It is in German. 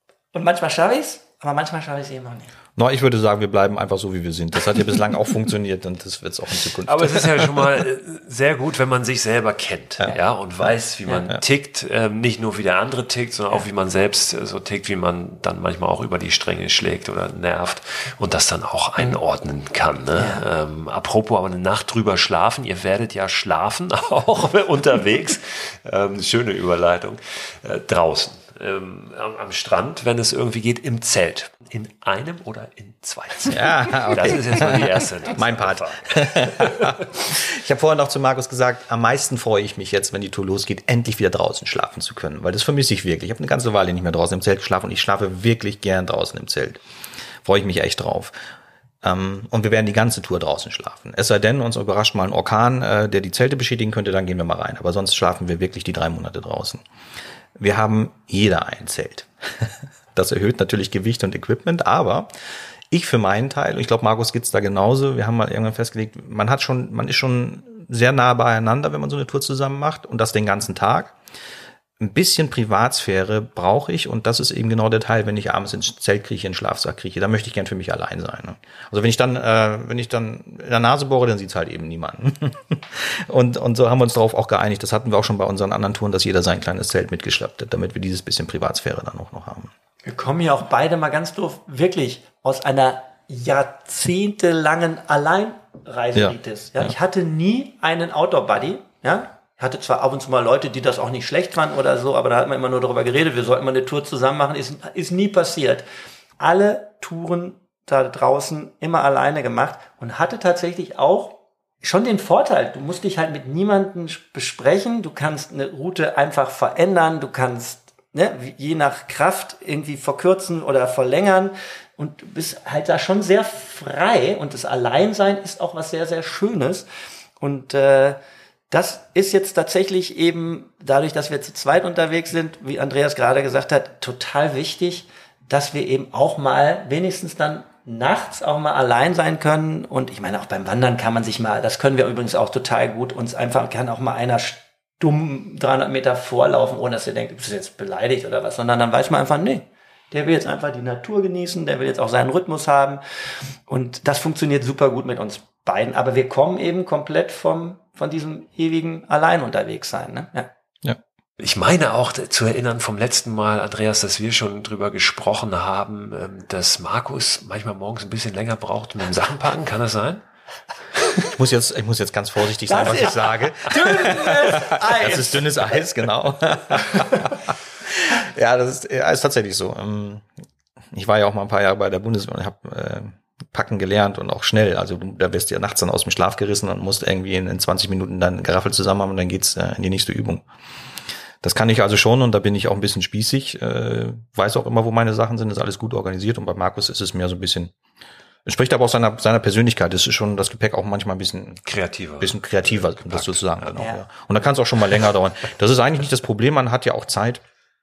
und manchmal schaffe ich es, aber manchmal schaffe ich es eben auch nicht. No, ich würde sagen, wir bleiben einfach so, wie wir sind. Das hat ja bislang auch funktioniert und das wird es auch in Zukunft. Aber es ist ja schon mal äh, sehr gut, wenn man sich selber kennt, ja, ja und weiß, wie man ja. tickt, ähm, nicht nur wie der andere tickt, sondern auch wie man selbst äh, so tickt, wie man dann manchmal auch über die Stränge schlägt oder nervt und das dann auch einordnen kann. Ne? Ja. Ähm, apropos aber eine Nacht drüber schlafen, ihr werdet ja schlafen auch unterwegs. Ähm, schöne Überleitung. Äh, draußen ähm, am, Strand, wenn es irgendwie geht, im Zelt. In einem oder in zwei Zelten. Ja, okay. Das ist jetzt mal die erste. mein Part. ich habe vorher noch zu Markus gesagt, am meisten freue ich mich jetzt, wenn die Tour losgeht, endlich wieder draußen schlafen zu können, weil das vermisse ich wirklich. Ich habe eine ganze Weile nicht mehr draußen im Zelt geschlafen und ich schlafe wirklich gern draußen im Zelt. Freue ich mich echt drauf. Um, und wir werden die ganze Tour draußen schlafen. Es sei denn, uns überrascht mal ein Orkan, äh, der die Zelte beschädigen könnte, dann gehen wir mal rein. Aber sonst schlafen wir wirklich die drei Monate draußen. Wir haben jeder ein Zelt. Das erhöht natürlich Gewicht und Equipment, aber ich für meinen Teil, und ich glaube, Markus geht's da genauso, wir haben mal irgendwann festgelegt, man hat schon, man ist schon sehr nah beieinander, wenn man so eine Tour zusammen macht und das den ganzen Tag ein bisschen Privatsphäre brauche ich und das ist eben genau der Teil, wenn ich abends ins Zelt krieche, in den Schlafsack krieche, da möchte ich gern für mich allein sein. Ne? Also wenn ich dann, äh, wenn ich dann in der Nase bohre, dann sieht's halt eben niemanden. und, und so haben wir uns darauf auch geeinigt, das hatten wir auch schon bei unseren anderen Touren, dass jeder sein kleines Zelt mitgeschleppt hat, damit wir dieses bisschen Privatsphäre dann auch noch haben. Wir kommen ja auch beide mal ganz doof, wirklich aus einer jahrzehntelangen Alleinreiselitis. Ja. ja. Ich hatte nie einen Outdoor-Buddy, ja, hatte zwar ab und zu mal Leute, die das auch nicht schlecht fanden oder so, aber da hat man immer nur darüber geredet, wir sollten mal eine Tour zusammen machen, ist, ist nie passiert. Alle Touren da draußen immer alleine gemacht und hatte tatsächlich auch schon den Vorteil, du musst dich halt mit niemandem besprechen, du kannst eine Route einfach verändern, du kannst ne, je nach Kraft irgendwie verkürzen oder verlängern und du bist halt da schon sehr frei und das Alleinsein ist auch was sehr, sehr Schönes und äh, das ist jetzt tatsächlich eben dadurch, dass wir zu zweit unterwegs sind, wie Andreas gerade gesagt hat, total wichtig, dass wir eben auch mal wenigstens dann nachts auch mal allein sein können. Und ich meine, auch beim Wandern kann man sich mal, das können wir übrigens auch total gut, uns einfach, kann auch mal einer stumm 300 Meter vorlaufen, ohne dass ihr denkt, du bist jetzt beleidigt oder was, sondern dann weiß man einfach, nee, der will jetzt einfach die Natur genießen, der will jetzt auch seinen Rhythmus haben. Und das funktioniert super gut mit uns beiden. Aber wir kommen eben komplett vom von diesem ewigen Allein unterwegs sein. Ne? Ja. ja. Ich meine auch zu erinnern vom letzten Mal, Andreas, dass wir schon drüber gesprochen haben, ähm, dass Markus manchmal morgens ein bisschen länger braucht mit dem Sachenpacken. Kann das sein? Ich muss jetzt, ich muss jetzt ganz vorsichtig sein, das was ich sage. Dünnes Eis. Das ist dünnes Eis, genau. ja, das ist, ja, ist tatsächlich so. Ähm, ich war ja auch mal ein paar Jahre bei der Bundeswehr und habe äh, packen gelernt und auch schnell. Also du, da wirst du ja nachts dann aus dem Schlaf gerissen und musst irgendwie in, in 20 Minuten dann Geraffel zusammen haben und dann geht's äh, in die nächste Übung. Das kann ich also schon und da bin ich auch ein bisschen spießig, äh, weiß auch immer, wo meine Sachen sind, ist alles gut organisiert und bei Markus ist es mehr so ein bisschen, entspricht aber auch seiner, seiner Persönlichkeit. Das ist schon das Gepäck auch manchmal ein bisschen kreativer, bisschen kreativer, um das sozusagen. Genau, ja. Ja. Und da kann es auch schon mal länger dauern. Das ist eigentlich nicht das Problem, man hat ja auch Zeit.